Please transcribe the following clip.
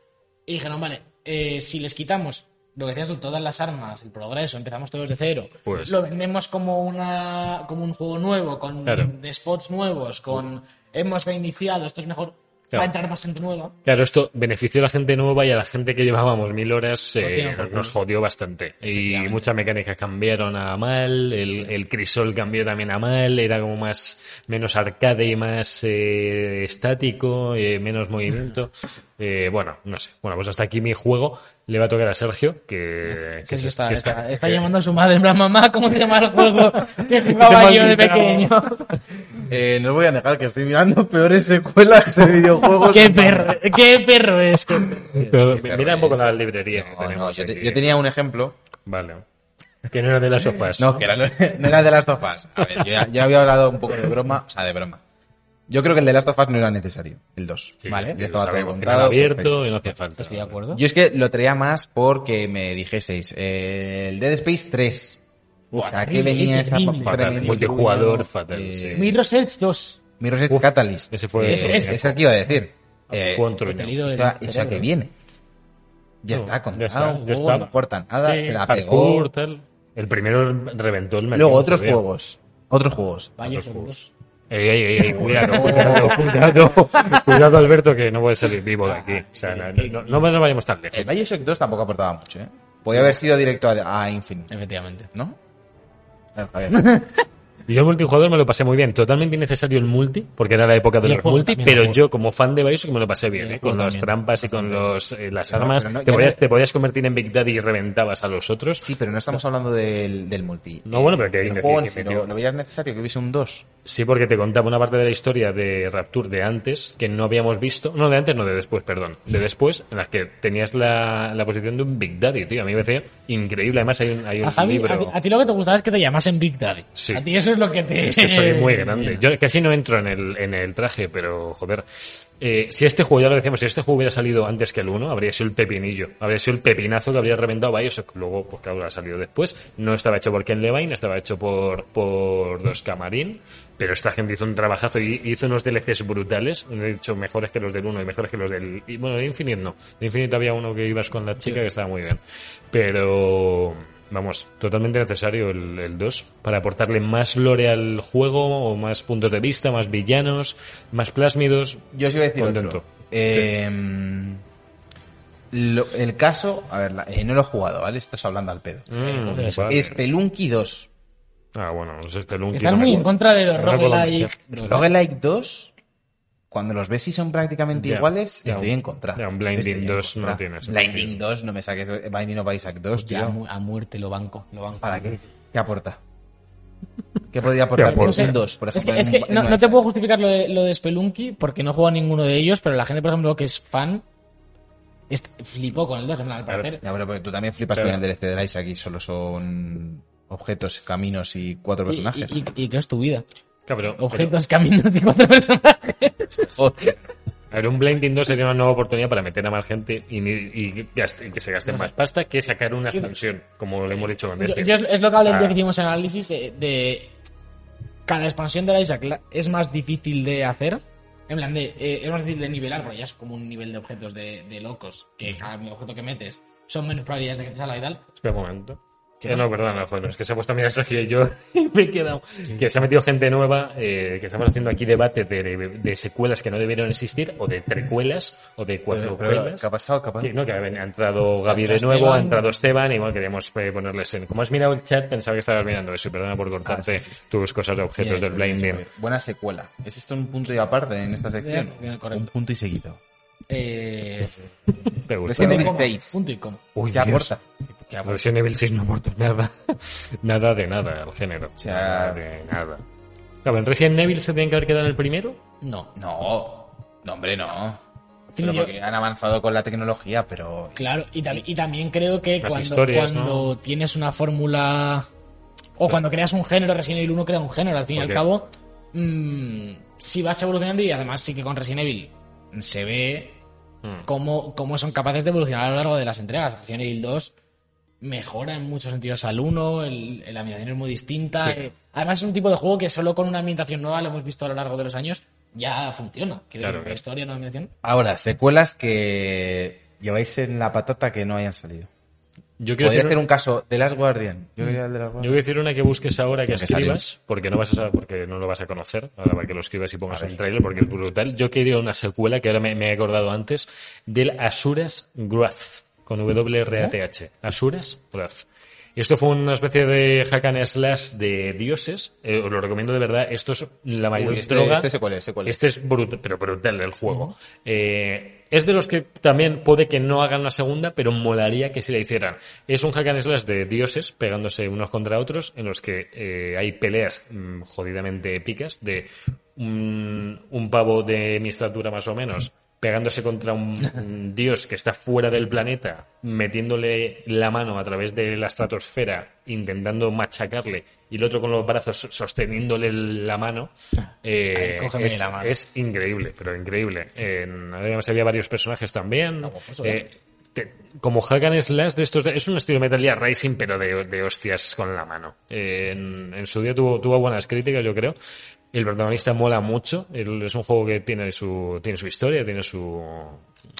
Y dijeron, vale, eh, si les quitamos lo que decías tú, todas las armas, el progreso, empezamos todos de cero, Pues- lo vendemos como, una, como un juego nuevo, con Claro. Pues spots nuevos, con hemos reiniciado, esto es mejor, Claro. va a entrar más gente nueva. Claro, esto benefició a la gente nueva y a la gente que llevábamos mil horas eh, Nos dieron por culo. nos jodió bastante. Y pues, Efectivamente. muchas mecánicas cambiaron a mal, el, el crisol cambió también a mal, era como más menos arcade y más eh, estático, eh, menos movimiento. Eh, bueno, no sé. Bueno, pues hasta aquí mi juego. Le va a tocar a Sergio, que, que Sí, sí, se- está, que está, está que- llamando a su madre, en plan, mamá, ¿cómo se llama el juego que jugaba yo de pequeño? Eh, no os voy a negar que estoy mirando peores secuelas de videojuegos. ¡Qué perro, qué perro es! qué perro. Pero Qué mira un poco perro la es. librería. que No, tenemos no, yo, te- aquí. yo tenía un ejemplo. Vale. Que no era de las sopas. No, que era, no era de Last of Us. A ver, yo ya, ya había hablado un poco de broma, o sea, de broma. Yo creo que el de Last of Us no era necesario, el 2. Sí, vale, sí, ya estaba lo todo sabemos, que contado. era abierto perfecto. y no hacía falta. Estoy de acuerdo. Yo es que lo traía más porque me dijisteis, eh, el Dead Space 3. Uf, o sea, que terrible, venía esa terrible. Fatal, tremendo multijugador, truño, fatal, sí. Mirror's Edge 2. Mirror's Edge Uf, Catalyst. ese fue- Eh, ese, ese. es el que iba a decir. Eh, Fue un truño. He tenido el esa, esa cerebro. que viene. Ya No, está, contado. ya está, un ya juego, está. no aporta nada, Sí, se la pegó. parkour, tal. El primero reventó el mercado. Luego otros jodido. juegos. Otros juegos. Vaya, Otros segundos. Ey, ey, ey, ey, cuidado, cuidado, cuidado, cuidado, Alberto, que no voy a salir vivo de aquí. O sea, no, no, no, no vayamos tan lejos. El Bioshock 2 tampoco aportaba mucho, ¿eh? Podía haber sido directo a, a Infinite, Efectivamente. ¿no? A ver. Y Yo el multijugador me lo pasé muy bien. Totalmente innecesario el multi, porque era la época de Y el los juego multi, también, pero el juego. yo como fan de Bioshock me lo pasé bien, Y el ¿eh? juego con las también. trampas y con los, eh, las No, armas. pero no, te, ya podías, no- te podías convertir en Big Daddy y reventabas a los otros. Sí, pero no estamos hablando del, del multi. No, bueno, pero que- El que- juego que- en sí, que- ¿lo, lo veías necesario que hubiese un 2? Sí, porque te contaba una parte de la historia de Rapture de antes que no habíamos visto. No, de antes, no, de después, perdón. De después, en las que tenías la, la posición de un Big Daddy, tío. A mí me parecía increíble. Además, hay un, hay un A, Ah, Javi, libro. a, ti- a ti lo que te gustaba es que te llamasen Big Daddy. Sí. A ti eso es lo que te... Es que soy muy grande. Yo casi no entro en el, en el traje, pero joder. Eh, si este juego, ya lo decíamos, si este juego hubiera salido antes que el 1, habría sido el pepinillo. Habría sido el pepinazo que habría reventado Bioshock. Luego, pues claro, ha salido después. No estaba hecho por Ken Levine, estaba hecho por, por Dos Camarín. Pero esta gente hizo un trabajazo y hizo unos DLCs brutales. De hecho, mejores que los del 1 y mejores que los del. y, bueno, de Infinite no. De Infinite había uno que ibas con la chica que estaba muy bien. Pero vamos, totalmente necesario el, el 2 para aportarle más lore al juego o más puntos de vista, más villanos, más plásmidos. Yo os iba a decir Contento. otro. Eh, lo- el caso... A ver, la- eh, no lo he jugado, ¿vale? Estás hablando al pedo. Mm, Joder, vale. Spelunky 2. Ah, bueno, es Spelunky. Estás no me muy en acuerdo. contra de los No me acuerdo roguelike. mucho. Roguelike 2... Cuando los ves y son prácticamente Ya, iguales, ya, estoy un- en contra. ya, un Blinding Estoy en 2 no contra. tiene sentido. Blinding 2, no me saques eh, Binding of Isaac 2, Ya, tío. a mu- a muerte lo banco. Lo banco. ¿Para qué? ¿Qué aporta? ¿Qué podría aportar? aporta? un sé. 2, por es ejemplo. que, es en que un- en no, un no te Isaac. puedo justificar lo de, lo de Spelunky porque no juego a ninguno de ellos, pero la gente, por ejemplo, que es fan, est- flipó con el 2, en plan, al Claro. parecer. Ya, bueno, porque tú también flipas Claro. con el DLC del Isaac y solo son objetos, caminos y cuatro personajes. ¿Y, y, y qué es tu vida? Cabrón. Objetos, caminos y cuatro personajes. Joder. A ver, un Blinding 2 sería una nueva oportunidad para meter a más gente y, ni- y gaste- que se gaste más pasta que sacar una expansión, como lo hemos dicho con Yo- este. yo es, es lo que hablé el Ah. día que hicimos el análisis eh, de cada expansión de la Isaac la- es más difícil de hacer. En plan, de, eh, es más difícil de nivelar, porque ya es como un nivel de objetos de, de locos, que cada objeto que metes son menos probabilidades de que te salga y tal. Espera un momento. Eh, no, perdón, no, joder, es que se ha puesto a mirar Sergio y yo y me he quedado. Que se ha metido gente nueva, eh, que estamos haciendo aquí debate de, de- de secuelas que no debieron existir, o de trecuelas, o de cuatro Pero- pero, cuelas. ¿Qué ha pasado? ¿Qué ha pasado? Sí, no, que ha ha entrado Gaby de Esteban. nuevo, ha entrado Esteban, igual queríamos eh, ponerles en. Como has mirado el chat, pensaba que estabas mirando eso, y perdona por cortarte Ah, sí, sí. tus cosas de objetos Bien, del bien, blinding. bien. Buena secuela. ¿Es esto un punto y aparte en esta sección? Bien, Eh, correcto. Un punto y seguido. Eh, ¿Te gusta? Resident Evil punto y coma, 6. Punto y coma. Uy, ¿Qué Dios. aporta? Que aporta. Resident Evil 6 no aporta nada, nada de nada al género. sea- nada de nada. Claro, en Resident Evil se tienen que haber quedado en el primero. No. No, no, hombre, no. Sí, Pero Dios. porque han avanzado con la tecnología, pero. Claro, y, tam- y también creo que Las cuando, historias, cuando tienes una fórmula o cuando creas un género, Resident Evil 1 crea un género, al fin y al Porque- cabo, mm, si vas evolucionando y además sí que con Resident Evil se ve Mm. cómo, cómo son capaces de evolucionar a lo largo de las entregas. Resident Evil 2 mejora en muchos sentidos al 1, el, el- la ambientación es muy distinta. Sí. eh, Además es un tipo de juego que solo con una ambientación nueva, lo hemos visto a lo largo de los años, ya funciona. Quiero Claro, decir, claro. la historia, una ambientación. Ahora, secuelas que lleváis en la patata que no hayan salido. Yo quiero Podría decir, ser un caso de Last Guardian. Yo quería el yo de Last quiero Guardian. decir una que busques ahora que Porque escribas, porque no vas a saber, porque no lo vas a conocer. Ahora para que lo escribas y pongas un trailer, porque es brutal. Yo quería una secuela que ahora me, me he acordado antes del Asuras Wrath con ¿Eh? WRATH. Asuras Wrath. Esto fue una especie de hack and slash de dioses. Eh, os lo recomiendo de verdad. Esto es la mayor Uy, este, droga. este sé cuál es, sé cuál es. Este es brutal, pero brutal el juego. Eh, es de los que también puede que no hagan una segunda, pero molaría que si la hicieran. Es un hack and slash de dioses pegándose unos contra otros, en los que eh, hay peleas mm, jodidamente épicas de un, un pavo de mi estatura más o menos pegándose contra un, un dios que está fuera del planeta, metiéndole la mano a través de la estratosfera, intentando machacarle, y el otro con los brazos sosteniéndole la mano. Eh, Ay, cógeme es, la mano. es increíble, pero increíble. En- además había varios personajes también. guaposo, Eh, te- como hack and slash de estos, es un estilo Metal Gear Rising, pero de, de hostias con la mano. Eh, en, en su día tuvo, tuvo buenas críticas, yo creo. El protagonista mola mucho. El- es un juego que tiene su, tiene su historia, tiene su,